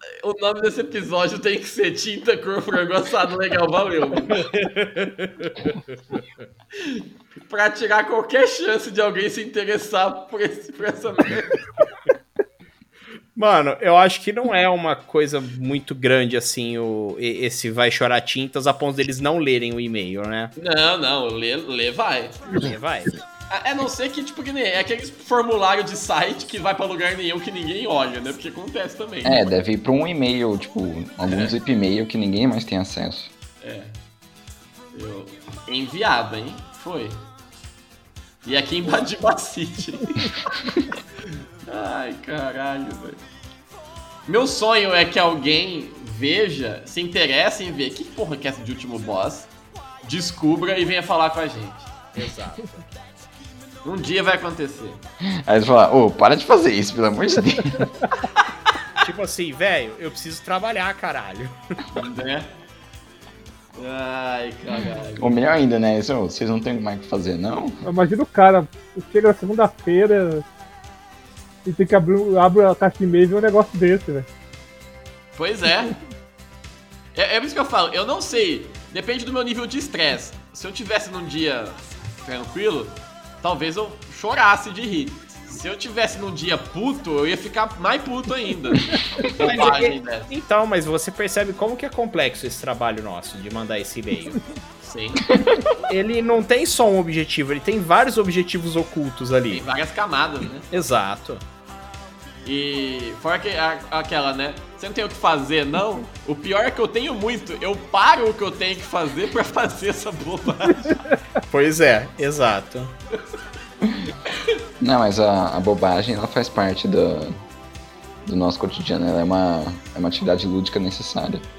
o nome desse episódio tem que ser Tinta Cor Frango Assado Legal, valeu. mano. pra tirar qualquer chance de alguém se interessar por, esse, por essa merda. Mano, eu acho que não é uma coisa muito grande assim, o, e- esse vai chorar tintas a ponto deles não lerem o e-mail, né? Não, não, lê, lê vai. Vai. A, a não ser que, tipo, que nem é aquele formulário de site que vai pra lugar nenhum que ninguém olha, né? Porque acontece também. É, deve ir pra um e-mail, tipo, algum zip e-mail que ninguém mais tem acesso. Eu- Enviado, hein? Foi. E aqui em Badibacite. Ai, caralho, velho. Meu sonho é que alguém veja, se interesse em ver que porra que é essa de último boss, descubra e venha falar com a gente. Exato. Um dia vai acontecer. Aí eles falam, ô, para de fazer isso, pelo amor de Deus. tipo assim, velho, eu preciso trabalhar, caralho. Né? Ai, caralho. Ou melhor ainda, né? Eles, "Ô, Vocês não têm mais o que fazer, não? Imagina o cara, chega na segunda-feira e tem que abrir abre a caixa de e-mail e vê um negócio desse, velho. Pois é. é. É por isso que eu falo, eu não sei. Depende do meu nível de estresse. Se eu tivesse num dia tranquilo, talvez eu chorasse de rir. Se eu tivesse num dia puto, eu ia ficar mais puto ainda. Bobagem, né? Então, mas você percebe como que é complexo esse trabalho nosso de mandar esse e-mail. Sim, ele não tem só um objetivo, ele tem vários objetivos ocultos tem ali. várias camadas, né? Exato. E fora que, a- aquela, né? Você não tem o que fazer, não? O pior é que eu tenho muito. Eu paro o que eu tenho que fazer pra fazer essa bobagem. Pois é, exato. Não, mas a, a bobagem, ela faz parte da, do nosso cotidiano. Ela é uma, é uma atividade lúdica necessária.